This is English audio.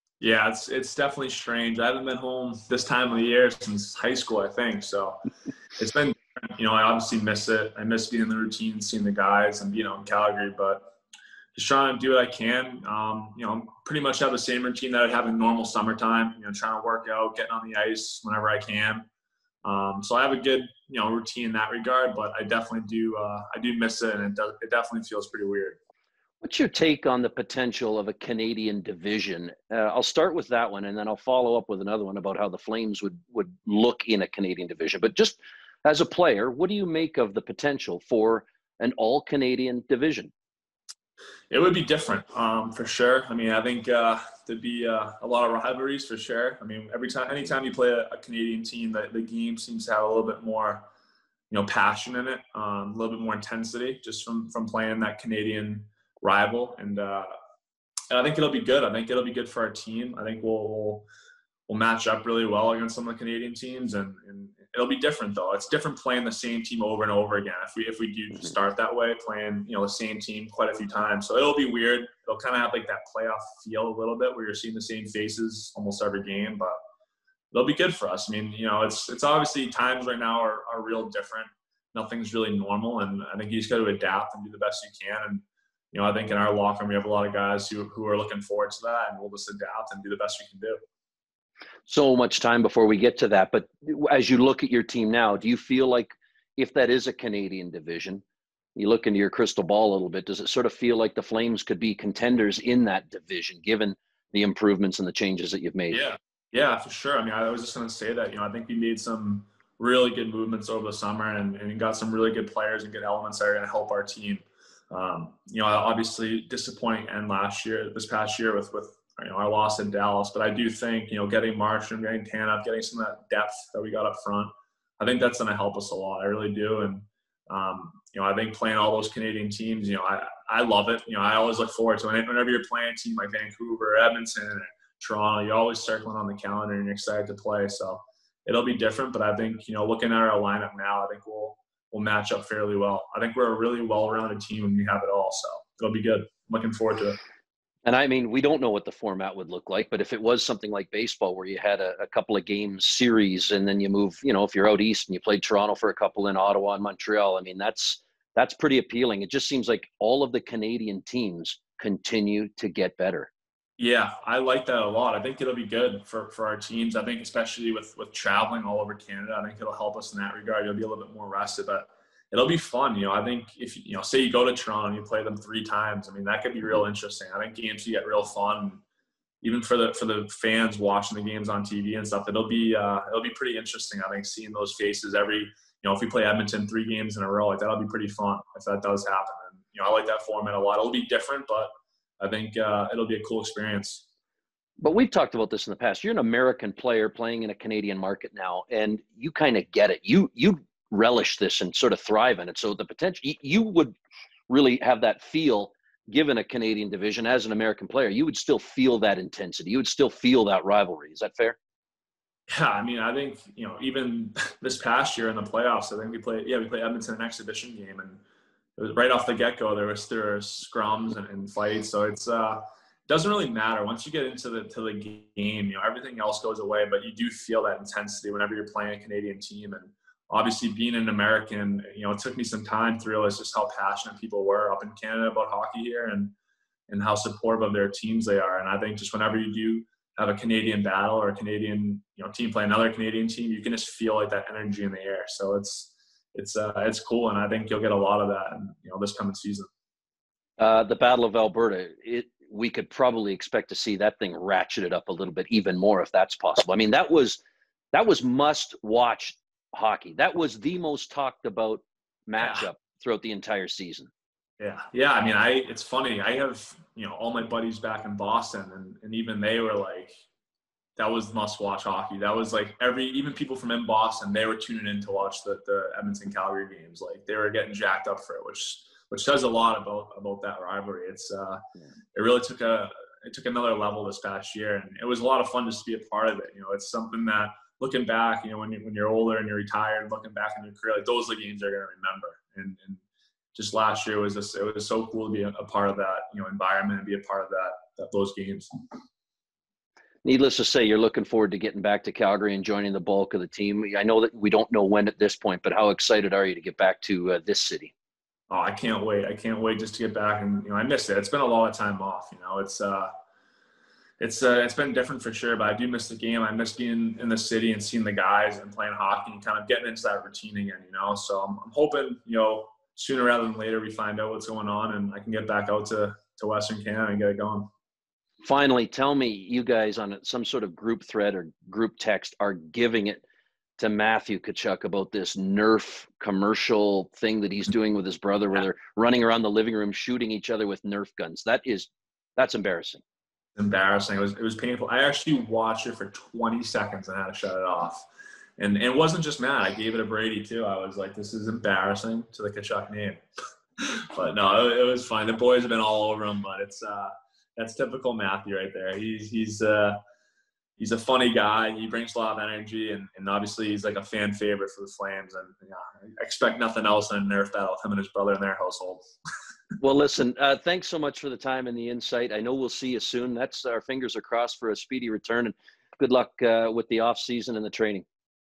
Yeah, it's it's definitely strange. I haven't been home this time of the year since high school, I think. So it's been, you know, I obviously miss it. I miss being in the routine, seeing the guys, and being out in Calgary. But just trying to do what I can. Um, you know, I'm pretty much have the same routine that I'd have in normal summertime. You know, trying to work out, getting on the ice whenever I can. Um, so I have a good, you know, routine in that regard. But I definitely do, uh, I do miss it, and it, does, it definitely feels pretty weird. What's your take on the potential of a Canadian division? Uh, I'll start with that one, and then I'll follow up with another one about how the Flames would would look in a Canadian division. But just as a player, what do you make of the potential for an all Canadian division? It would be different, um, for sure. I mean, I think uh, there'd be uh, a lot of rivalries for sure. I mean, every time, anytime you play a, a, Canadian team, the, the game seems to have a little bit more, you know, passion in it, um, a little bit more intensity, just from from playing that Canadian rival. And uh, and I think it'll be good. I think it'll be good for our team. I think we'll we'll, we'll match up really well against some of the Canadian teams, and, and It'll be different though. It's different playing the same team over and over again. If we if we do mm-hmm. start that way, playing you know the same team quite a few times, so it'll be weird. It'll kind of have like that playoff feel a little bit, where you're seeing the same faces almost every game. But it'll be good for us. I mean, you know, it's it's obviously times right now are are real different. Nothing's really normal, and I think you just got to adapt and do the best you can. And you know, I think in our locker room we have a lot of guys who who are looking forward to that, and we'll just adapt and do the best we can do so much time before we get to that. But as you look at your team now, do you feel like if that is a Canadian division, you look into your crystal ball a little bit, does it sort of feel like the Flames could be contenders in that division given the improvements and the changes that you've made? Yeah, yeah, for sure. I mean, I was just going to say that, you know, I think we made some really good movements over the summer and, and got some really good players and good elements that are going to help our team. Um, you know, obviously disappointing end last year, this past year with, with you know, I lost in Dallas, but I do think, you know, getting Markstrom, getting Tanev, getting some of that depth that we got up front, I think that's going to help us a lot. I really do. And, um, you know, I think playing all those Canadian teams, you know, I, I love it. You know, I always look forward to it. Whenever you're playing a team like Vancouver, Edmonton, Toronto, you're always circling on the calendar and you're excited to play. So it'll be different, but I think, you know, looking at our lineup now, I think we'll, we'll match up fairly well. I think we're a really well-rounded team and we have it all. So it'll be good. I'm looking forward to it. And I mean, we don't know what the format would look like, but if it was something like baseball where you had a, a, couple of games series and then you move, you know, if you're out east and you played Toronto for a couple in Ottawa and Montreal, I mean, that's that's pretty appealing. It just seems like all of the Canadian teams continue to get better. Yeah, I like that a lot. I think it'll be good for, for our teams. I think especially with with traveling all over Canada, I think it'll help us in that regard. You'll be a little bit more rested, but it'll be fun. You know, I think if you know, say you go to Toronto and you play them three times, I mean, that could be real interesting. I think games can get real fun, even for the for the fans watching the games on TV and stuff. It'll be uh, it'll be pretty interesting. I think seeing those faces every you know, if we play Edmonton three games in a row, like that'll be pretty fun if that does happen. And you know, I like that format a lot. It'll be different, but I think uh, it'll be a cool experience. But we've talked about this in the past. You're an American player playing in a Canadian market now, and you kind of get it. You you relish this and sort of thrive in it. So the potential you would really have that feel given a Canadian division as an American player, you would still feel that intensity. You would still feel that rivalry. Is that fair? Yeah, I mean, I think you know, even this past year in the playoffs, I think we played. Yeah, we played Edmonton an exhibition game, and it was right off the get go. There was there were scrums and, and fights, so it's uh, doesn't really matter once you get into the to the game. You know, everything else goes away, but you do feel that intensity whenever you're playing a Canadian team, and obviously being an American, you know, it took me some time to realize just how passionate people were up in Canada about hockey here and and how supportive of their teams they are. And I think just whenever you do have a Canadian battle or a Canadian, you know, team play another Canadian team, you can just feel like that energy in the air. So it's it's uh, it's cool, and I think you'll get a lot of that, in, you know, this coming season. Uh, the Battle of Alberta, it we could probably expect to see that thing ratcheted up a little bit even more if that's possible. I mean, that was that was must watch hockey. That was the most talked about matchup yeah. throughout the entire season. Yeah, yeah. I mean, I it's funny. I have you know all my buddies back in Boston, and and even they were like, that was must watch hockey. That was like every even people from in Boston, they were tuning in to watch the the Edmonton Calgary games. Like they were getting jacked up for it, which which says a lot about about that rivalry. It's uh, yeah. it really took a it took another level this past year, and it was a lot of fun just to be a part of it. You know, it's something that looking back, you know, when you when you're older and you're retired, looking back in your career, like those are the games they're gonna remember. And, and just last year was just it was so cool to be a, a, part of that you know environment and be a part of that, that those games. Needless to say, you're looking forward to getting back to Calgary and joining the bulk of the team. I know that we don't know when at this point, but how excited are you to get back to uh, this city? Oh, I can't wait! I can't wait just to get back, and you know, I miss it. It's been a lot of time off. You know, it's uh, it's uh, it's been different for sure, but I do miss the game. I miss being in the city and seeing the guys and playing hockey and kind of getting into that routine again. You know, so I'm, I'm hoping you know sooner rather than later we find out what's going on and I can get back out to to Western Canada and get it going. Finally, tell me, you guys on some sort of group thread or group text are giving it to Matthew Tkachuk about this Nerf commercial thing that he's doing with his brother, where they're running around the living room shooting each other with Nerf guns. That is, that's embarrassing. Embarrassing. It was it was painful. I actually watched it for 20 seconds and had to shut it off. And, and it wasn't just Matt. I gave it to Brady too. I was like, this is embarrassing to the Tkachuk name. but no, it, it, was fine. The boys have been all over him, but it's uh, that's typical Matthew right there. He's he's uh, he's a funny guy. He brings a lot of energy, and, and obviously he's like a fan favorite for the Flames. And yeah, I expect nothing else than a Nerf battle with him and his brother in their household. well, listen, uh, thanks so much for the time and the insight. I know we'll see you soon. That's our fingers are crossed for a speedy return, and good luck uh, with the off season and the training.